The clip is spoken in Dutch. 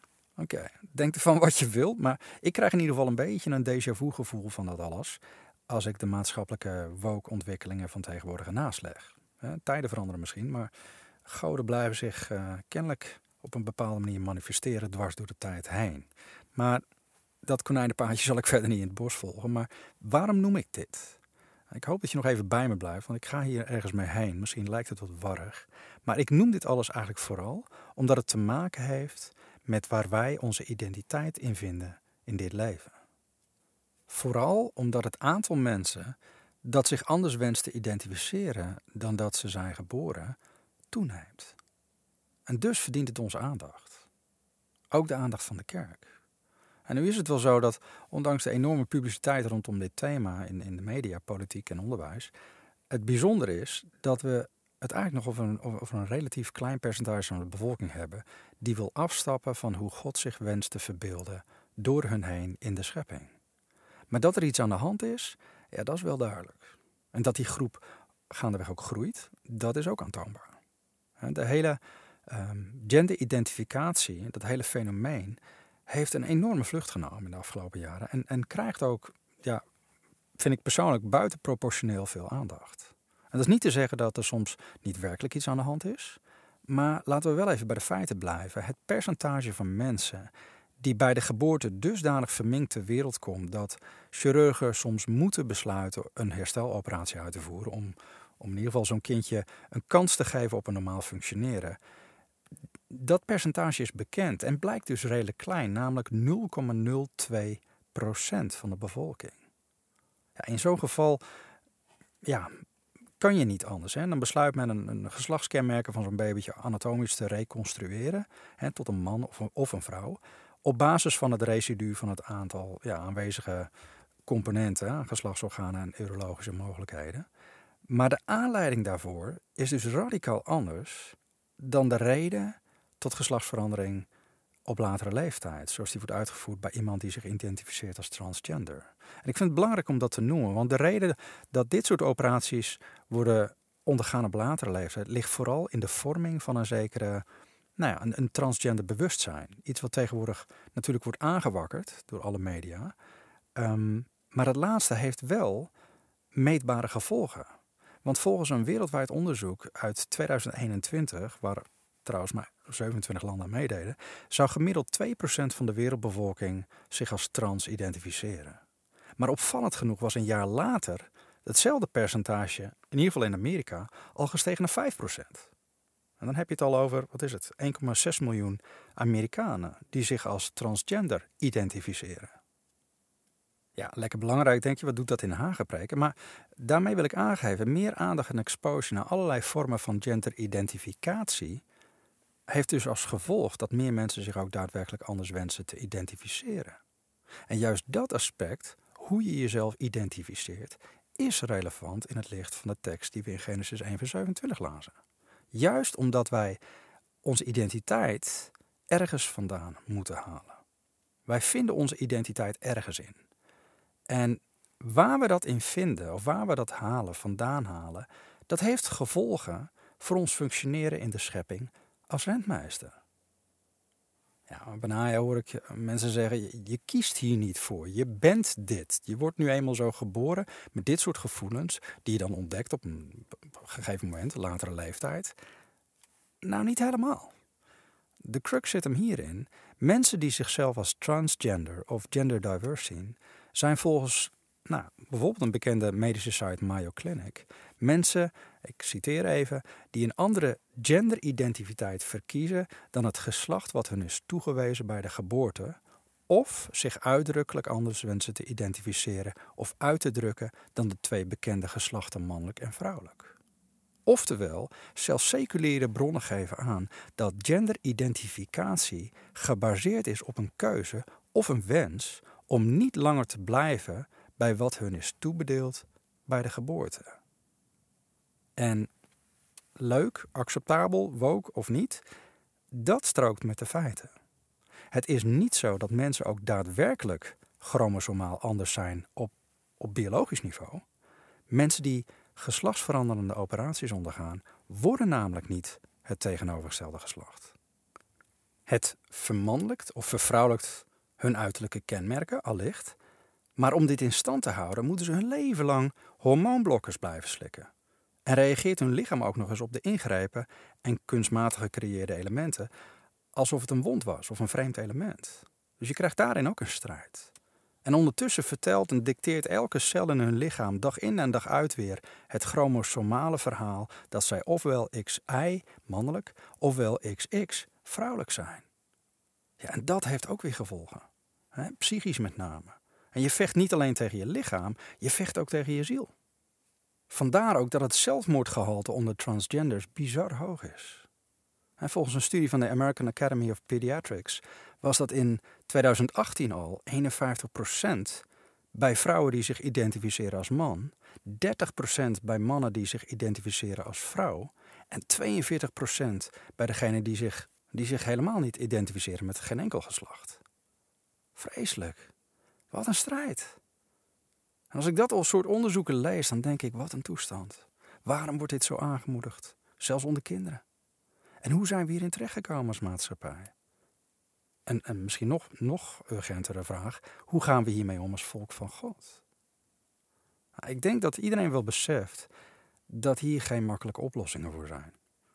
Oké, denk ervan wat je wilt, maar ik krijg in ieder geval een beetje een déjà vu gevoel van dat alles als ik de maatschappelijke woke-ontwikkelingen van tegenwoordig nasleg. Tijden veranderen misschien, maar goden blijven zich uh, kennelijk op een bepaalde manier manifesteren dwars door de tijd heen. Maar dat konijnenpaadje zal ik verder niet in het bos volgen. Maar waarom noem ik dit? Ik hoop dat je nog even bij me blijft, want ik ga hier ergens mee heen. Misschien lijkt het wat warrig. Maar ik noem dit alles eigenlijk vooral omdat het te maken heeft met waar wij onze identiteit in vinden in dit leven. Vooral omdat het aantal mensen dat zich anders wenst te identificeren dan dat ze zijn geboren, toeneemt. En dus verdient het onze aandacht. Ook de aandacht van de kerk. En nu is het wel zo dat, ondanks de enorme publiciteit rondom dit thema in, in de media, politiek en onderwijs, het bijzonder is dat we het eigenlijk nog over een, over een relatief klein percentage van de bevolking hebben die wil afstappen van hoe God zich wenst te verbeelden door hun heen in de schepping. Maar dat er iets aan de hand is, ja, dat is wel duidelijk. En dat die groep gaandeweg ook groeit, dat is ook aantoonbaar. De hele um, genderidentificatie, dat hele fenomeen, heeft een enorme vlucht genomen in de afgelopen jaren. En, en krijgt ook, ja, vind ik persoonlijk, buitenproportioneel veel aandacht. En dat is niet te zeggen dat er soms niet werkelijk iets aan de hand is. Maar laten we wel even bij de feiten blijven. Het percentage van mensen die bij de geboorte dusdanig verminkt ter wereld komt dat chirurgen soms moeten besluiten een hersteloperatie uit te voeren om, om in ieder geval zo'n kindje een kans te geven op een normaal functioneren. Dat percentage is bekend en blijkt dus redelijk klein, namelijk 0,02% van de bevolking. Ja, in zo'n geval ja, kan je niet anders. Hè? Dan besluit men een, een geslachtskenmerken van zo'n babytje anatomisch te reconstrueren hè, tot een man of of een vrouw. Op basis van het residu van het aantal ja, aanwezige componenten, geslachtsorganen en urologische mogelijkheden. Maar de aanleiding daarvoor is dus radicaal anders dan de reden tot geslachtsverandering op latere leeftijd, zoals die wordt uitgevoerd bij iemand die zich identificeert als transgender. En ik vind het belangrijk om dat te noemen, want de reden dat dit soort operaties worden ondergaan op latere leeftijd ligt vooral in de vorming van een zekere, nou ja, een, een transgender bewustzijn. Iets wat tegenwoordig natuurlijk wordt aangewakkerd door alle media. Um, maar dat laatste heeft wel meetbare gevolgen. Want volgens een wereldwijd onderzoek uit 2021, waar trouwens maar 27 landen meededen, zou gemiddeld 2% van de wereldbevolking zich als trans identificeren. Maar opvallend genoeg was een jaar later hetzelfde percentage, in ieder geval in Amerika, al gestegen naar 5%. En dan heb je het al over, wat is het, 1,6 miljoen Amerikanen die zich als transgender identificeren. Ja, lekker belangrijk, denk je, wat doet dat in Hagepreken? Maar daarmee wil ik aangeven, meer aandacht en exposure naar allerlei vormen van genderidentificatie heeft dus als gevolg dat meer mensen zich ook daadwerkelijk anders wensen te identificeren. En juist dat aspect, hoe je jezelf identificeert, is relevant in het licht van de tekst die we in Genesis 1 vers 27 lazen. Juist omdat wij onze identiteit ergens vandaan moeten halen. Wij vinden onze identiteit ergens in. En waar we dat in vinden, of waar we dat halen, vandaan halen, dat heeft gevolgen voor ons functioneren in de schepping als rentmeester. Ja, bijna hoor ik mensen zeggen, je, je, kiest hier niet voor. Je bent dit. Je wordt nu eenmaal zo geboren met dit soort gevoelens, die je dan ontdekt op een gegeven moment, een latere leeftijd. Nou, niet helemaal. De crux zit hem hierin. Mensen die zichzelf als transgender of gender diverse zien, zijn volgens nou, bijvoorbeeld een bekende medische site Mayo Clinic mensen, ik citeer even, die een andere genderidentiteit verkiezen dan het geslacht wat hun is toegewezen bij de geboorte, of zich uitdrukkelijk anders wensen te identificeren of uit te drukken dan de twee bekende geslachten mannelijk en vrouwelijk. Oftewel, zelfs seculiere bronnen geven aan dat genderidentificatie gebaseerd is op een keuze of een wens om niet langer te blijven bij wat hun is toebedeeld bij de geboorte. En leuk, acceptabel, woke of niet, dat strookt met de feiten. Het is niet zo dat mensen ook daadwerkelijk chromosomaal anders zijn op, op biologisch niveau. Mensen die geslachtsveranderende operaties ondergaan, worden namelijk niet het tegenovergestelde geslacht. Het vermannelijkt of vervrouwelijkt hun uiterlijke kenmerken, allicht. Maar om dit in stand te houden, moeten ze hun leven lang hormoonblokkers blijven slikken. En reageert hun lichaam ook nog eens op de ingrepen en kunstmatig gecreëerde elementen, alsof het een wond was of een vreemd element. Dus je krijgt daarin ook een strijd. En ondertussen vertelt en dicteert elke cel in hun lichaam dag in en dag uit weer het chromosomale verhaal dat zij ofwel XY mannelijk ofwel XX vrouwelijk zijn. Ja, en dat heeft ook weer gevolgen. Psychisch met name. En je vecht niet alleen tegen je lichaam, je vecht ook tegen je ziel. Vandaar ook dat het zelfmoordgehalte onder transgenders bizar hoog is. En volgens een studie van de American Academy of Pediatrics was dat in 2018 al 51% bij vrouwen die zich identificeren als man, 30% bij mannen die zich identificeren als vrouw en 42% bij degenen die zich, die zich helemaal niet identificeren met geen enkel geslacht. Vreselijk. Wat een strijd. Als ik dat als soort onderzoeken lees, dan denk ik, wat een toestand. Waarom wordt dit zo aangemoedigd? Zelfs onder kinderen. En hoe zijn we hierin terechtgekomen als maatschappij? En, en misschien nog, nog urgentere vraag, hoe gaan we hiermee om als volk van God? Nou, ik denk dat iedereen wel beseft dat hier geen makkelijke oplossingen voor zijn.